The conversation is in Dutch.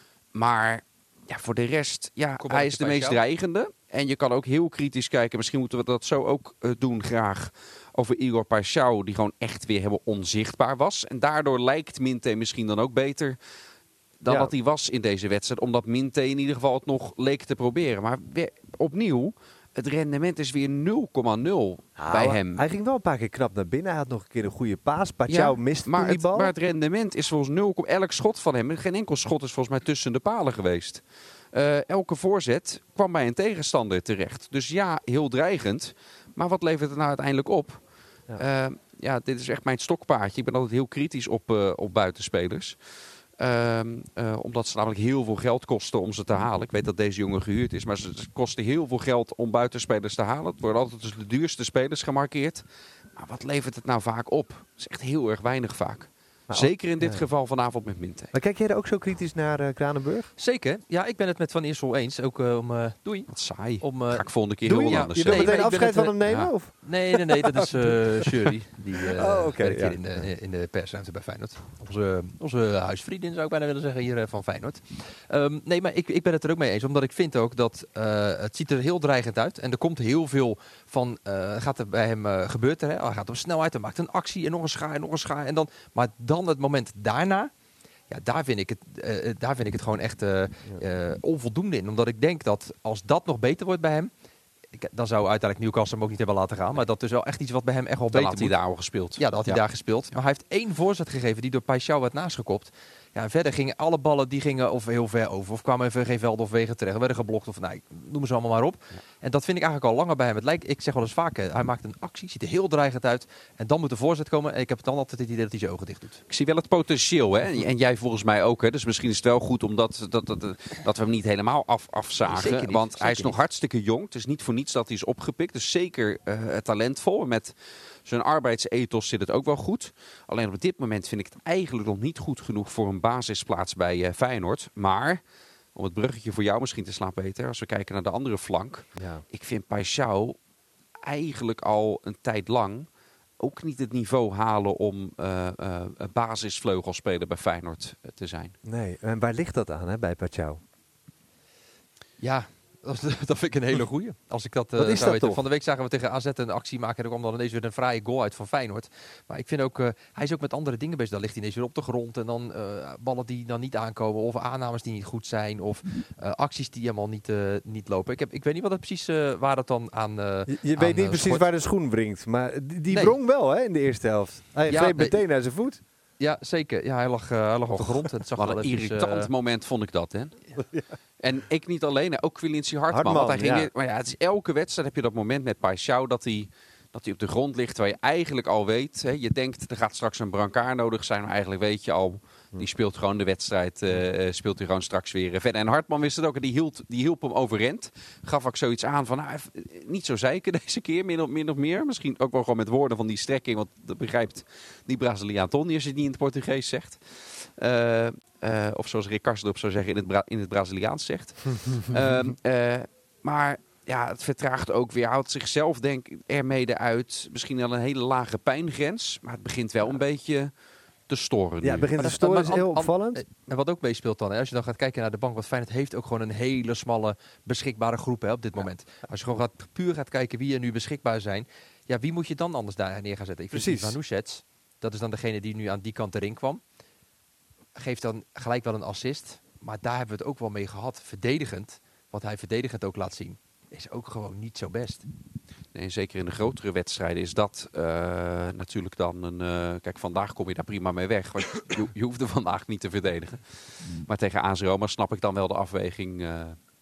Maar ja, voor de rest, ja, Kom hij is de meest jou. dreigende. En je kan ook heel kritisch kijken. Misschien moeten we dat zo ook eh, doen graag. Over Igor Paixão, die gewoon echt weer helemaal onzichtbaar was. En daardoor lijkt Minte misschien dan ook beter dan Ja. wat hij was in deze wedstrijd. Omdat Minte in ieder geval het nog leek te proberen. Maar weer, opnieuw, het rendement is weer 0,0 bij hem. Hij ging wel een paar keer knap naar binnen. Hij had nog een keer een goede paas. Pachau Ja, miste maar die het, bal. maar het rendement is volgens 0, elk schot van hem. Geen enkel schot is volgens mij tussen de palen geweest. Eh, elke voorzet kwam bij een tegenstander terecht. Dus ja, heel dreigend. Maar wat levert het nou uiteindelijk op? Ja. Ja, ja dit is echt mijn stokpaardje. Ik ben altijd heel kritisch op, eh, op buitenspelers. Ehm, eh, omdat ze namelijk heel veel geld kosten om ze te halen. Ik weet dat deze jongen gehuurd is, maar ze, ze kosten heel veel geld om buitenspelers te halen. Het worden altijd dus de duurste spelers gemarkeerd. Maar wat levert het nou vaak op? Dat is echt heel erg weinig vaak. Maar Zeker in dit ja. geval vanavond met Minte. Maar kijk jij er ook zo kritisch naar eh, Kranenburg? Zeker. Ja, ik ben het met Van Eersel eens. Ook eh, om... eh, doei. Wat saai. Om, eh, Ga ik volgende keer Doe heel ja, anders je wil Nee, zeggen. meteen maar ik ben afscheid van hem nemen? ja. Of? Nee, nee, nee, dat is eh Shirley. Die eh Oh, oké, werkt ja. hier in de, in de persruimte bij Feyenoord. Onze, onze huisvriendin zou ik bijna willen zeggen hier eh, van Feyenoord. Ehm, nee, maar ik, ik ben het er ook mee eens. Omdat ik vind ook dat eh, het ziet er heel dreigend uit. En er komt heel veel van, eh, gaat er bij hem uh, gebeurt er. Hè? Hij gaat op snelheid, hij maakt een actie en nog een schaar en nog een schaar. En dan, maar dan het moment daarna, ja, daar vind ik het, eh, daar vind ik het gewoon echt eh, eh, onvoldoende in. Omdat ik denk dat als dat nog beter wordt bij hem, ik, dan zou uiteindelijk Newcastle hem ook niet hebben laten gaan. Maar dat is wel echt iets wat bij hem echt wel Dan beter had hij moet. daar al gespeeld. Ja, dat had hij daar gespeeld. Maar hij heeft één voorzet gegeven die door Paixão werd naastgekopt. Ja, verder gingen alle ballen die gingen of heel ver over. Of kwamen even geen veld of wegen terecht. Werden geblokt of nou, noem ze allemaal maar op. En dat vind ik eigenlijk al langer bij hem. Het lijkt, ik zeg wel eens vaker, hij maakt een actie, ziet er heel dreigend uit. En dan moet de voorzet komen. En ik heb dan altijd het idee dat hij zijn ogen dicht doet. Ik zie wel het potentieel. Hè? En jij volgens mij ook. Hè? Dus misschien is het wel goed omdat dat, dat, dat, we hem niet helemaal af, afzagen. Niet, want hij is nog niet. hartstikke jong. Het is niet voor niets dat hij is opgepikt. Dus zeker eh, talentvol. Met zijn arbeidsethos zit het ook wel goed. Alleen op dit moment vind ik het eigenlijk nog niet goed genoeg voor een basisplaats bij eh, Feyenoord. Maar om het bruggetje voor jou misschien te slaan, Peter. Als we kijken naar de andere flank. Ja. Ik vind Paixão eigenlijk al een tijd lang ook niet het niveau halen om eh eh, basisvleugelspeler bij Feyenoord te zijn. Nee, en waar ligt dat aan hè, bij Pachau? Ja, dat, dat vind ik een hele goeie. Als ik dat, eh, zou weten. Van de week zagen we tegen AZ een actie maken. En er kwam dan ineens weer een fraaie goal uit van Feyenoord. Maar ik vind ook, eh, hij is ook met andere dingen bezig. Dan ligt hij ineens weer op de grond. En dan eh, ballen die dan niet aankomen. Of aannames die niet goed zijn. Of acties die helemaal niet, niet lopen. Ik, heb, ik weet niet wat het precies, waar dat dan aan... Je, je aan, weet niet precies waar de schoen wringt, maar die, die Nee. wrong wel hè, in de eerste helft. Hij Ja, meteen naar zijn voet. Ja, zeker. Ja, hij lag, eh, hij lag op de grond. En het zag Wat wel een eventjes, irritant eh, moment vond ik dat. Hè? En ik niet alleen, hè, ook Quincy Hartman. Hartman, want hij ging ja. maar ja, het is elke wedstrijd heb je dat moment met Paixão dat hij, dat hij op de grond ligt. Terwijl je eigenlijk al weet, hè, je denkt er gaat straks een brancard nodig zijn. Maar eigenlijk weet je al, die speelt gewoon de wedstrijd, eh, eh, speelt hij gewoon straks weer eh, verder. En Hartman wist het ook en die, hield, die hielp hem overend. Gaf ook zoiets aan van, nou, niet zo zeiken deze keer, min of, min of meer. Misschien ook wel gewoon met woorden van die strekking, want dat begrijpt die Braziliaan niet als je het niet in het Portugees zegt. Of zoals Rick Karsdorp zou zeggen, in het, Bra- in het Braziliaans zegt. Ehm, eh, maar ja, het vertraagt ook weer. Houdt zichzelf denk ik ermee uit. Misschien wel een hele lage pijngrens. Maar het begint wel een beetje te storen. Ja, het begint te storen, is heel opvallend. eh, En wat ook meespeelt dan, hè, als je dan gaat kijken naar de bank, wat Feyenoord heeft ook gewoon een hele smalle beschikbare groep hè, op dit moment. Als je gewoon gaat, puur gaat kijken wie er nu beschikbaar zijn, ja, wie moet je dan anders daar neer gaan zetten? Ik vind Precies. Ivan Nušec, dat is dan degene die nu aan die kant erin kwam, geeft dan gelijk wel een assist, maar daar hebben we het ook wel mee gehad, verdedigend, wat hij verdedigend ook laat zien, is ook gewoon niet zo best. Nee, zeker in de grotere wedstrijden is dat eh, natuurlijk dan een... eh, kijk, vandaag kom je daar prima mee weg. Want je, je hoeft er vandaag niet te verdedigen. Maar tegen AS Roma snap ik dan wel de afweging eh,